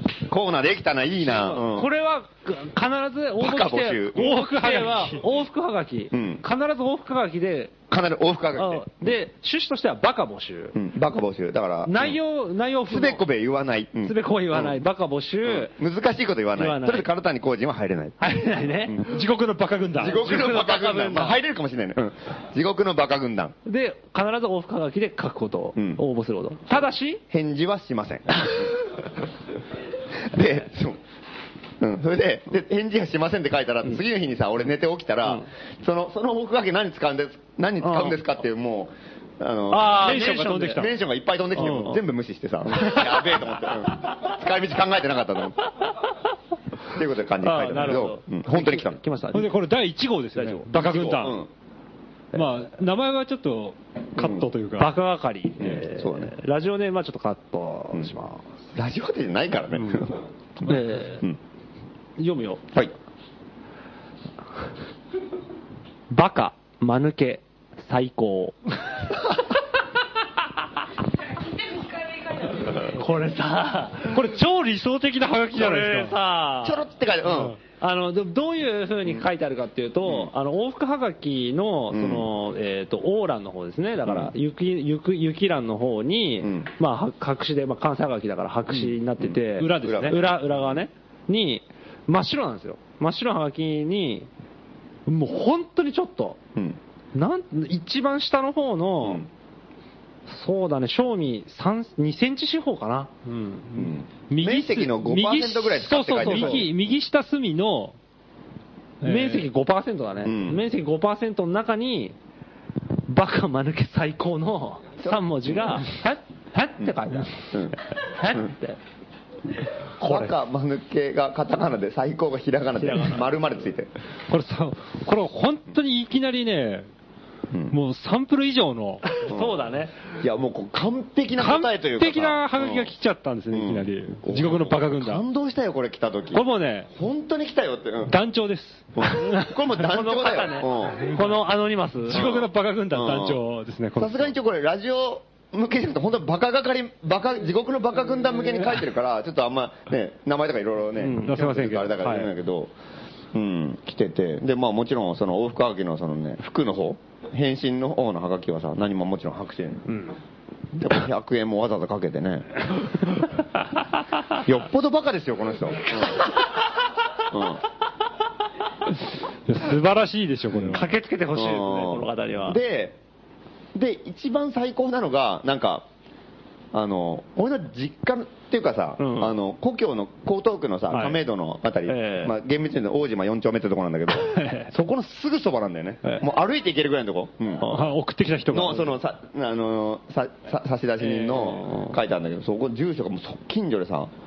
コーナーできたな、いいな。うんこれはく必ず応募バカし募て集、往復はがきは、往復はがき、必ずうん往復はがきで、かなり往復はがきであ。で、趣旨としてはバカ募集う。ん、バカ募集。だから、内容、内容不すべこべ言わない。うんすべこべ言わない、バカ募集、難しいこと言わない。言わないとりあえず、唐谷浩人は入れない。入れないね。地獄のバカ軍団。地獄のバカ軍団。まあ、入れるかもしれないね。うん地獄のバカ軍団。で、必ず往復はがきで書くことをうん応募すること。ただし、返事はしません。 で、そう。うん、それでで、返事はしませんって書いたら、次の日にさ、俺寝て起きたら、その、その僕だけ何使うんです、何使うんですかっていう、もう、あの、あーメンションメンシがョ飛ンんでできた。メンションがいっぱい飛んできて、もう全部無視してさ、やべえと思って、うん使い道考えてなかったと 思って。っていうことで感じに書いたんだけど、うん本当に来たの。来ましたほ。んで、これ第1号ですよね。バカ軍う団ん。まあ、名前はちょっとカットというバか、カ係、えーそうだねラジオネームはちょっとカットしまラジオでじゃないからね。す。えーうん読むよ。 はい。バカ、間抜け、最高。これさ、これ超理想的なハガキじゃこないでれすか。さ、ちょろって書いて、うん。あのでもどういうふうに書いてあるかっていうと、あの往復はがきのその、えー、とオーランの方ですねだから雪,、雪雪欄の方に、うんまあ、は白紙で、まあ、関西はがきだから白紙になってて、うん裏ですね裏裏側ねに真っ白なんですよ真っ白のはがきにもう本当にちょっとうん。なん一番下の方の、うんそうだね正味3 2センチ四方かなうんうん。右面す積の5%ぐらい使って書いてそうる。そうそう右右下隅の、面積えー5%だね、うん面積5%の中に、バカ間抜け最高の3文字が、はっ、はっって書いてある、うんはっって、これ、赤、間抜けがカタカナで、最高がひらがなで、丸までついてる。これさ、これ本当にいきなりね、うんもうサンプル以上の、そうだね、いや、もうこう完璧な完答えというかさ。璧なハガキが来ちゃったんですね、いきなり。地獄のバカ軍感団。動したよ、これ来た時これ。もうね、本当に来たよって。うん団長です。これもう団長だよ。うんこのアノニマス、地獄のバカ軍団団長ですね、このさすがにちょっとこれラジオ向けじゃなくて本当にバカがかりバカ地獄のバカ軍団向けに書いてるからちょっとあんまね名前とかいろいろね、ん出せませんけどあれだから言えないけど、うん来ててでまあもちろんその往復はがきのそのね服の方返信の方のはがきはさ何ももちろん白紙でも100円もわざわざかけて ねよっぽどバカですよこの人、うんうんいや素晴らしいでしょ、これは。駆けつけてほしいですね、うんこの方には。で、で、一番最高なのが、なんか、あの、俺の実家っていうかさ、うんあの、故郷の江東区のさ、はい亀戸のあたり、ええまあ厳密に言うと大島4丁目ってとこなんだけ ど、そこのすぐそばなんだよね。ええもう歩いて行けるぐらいのとこ。うんあ送ってきた人が。のそのさあのささ差出人の書いてあるんだけど、そこ住所がもうそ近所でさ、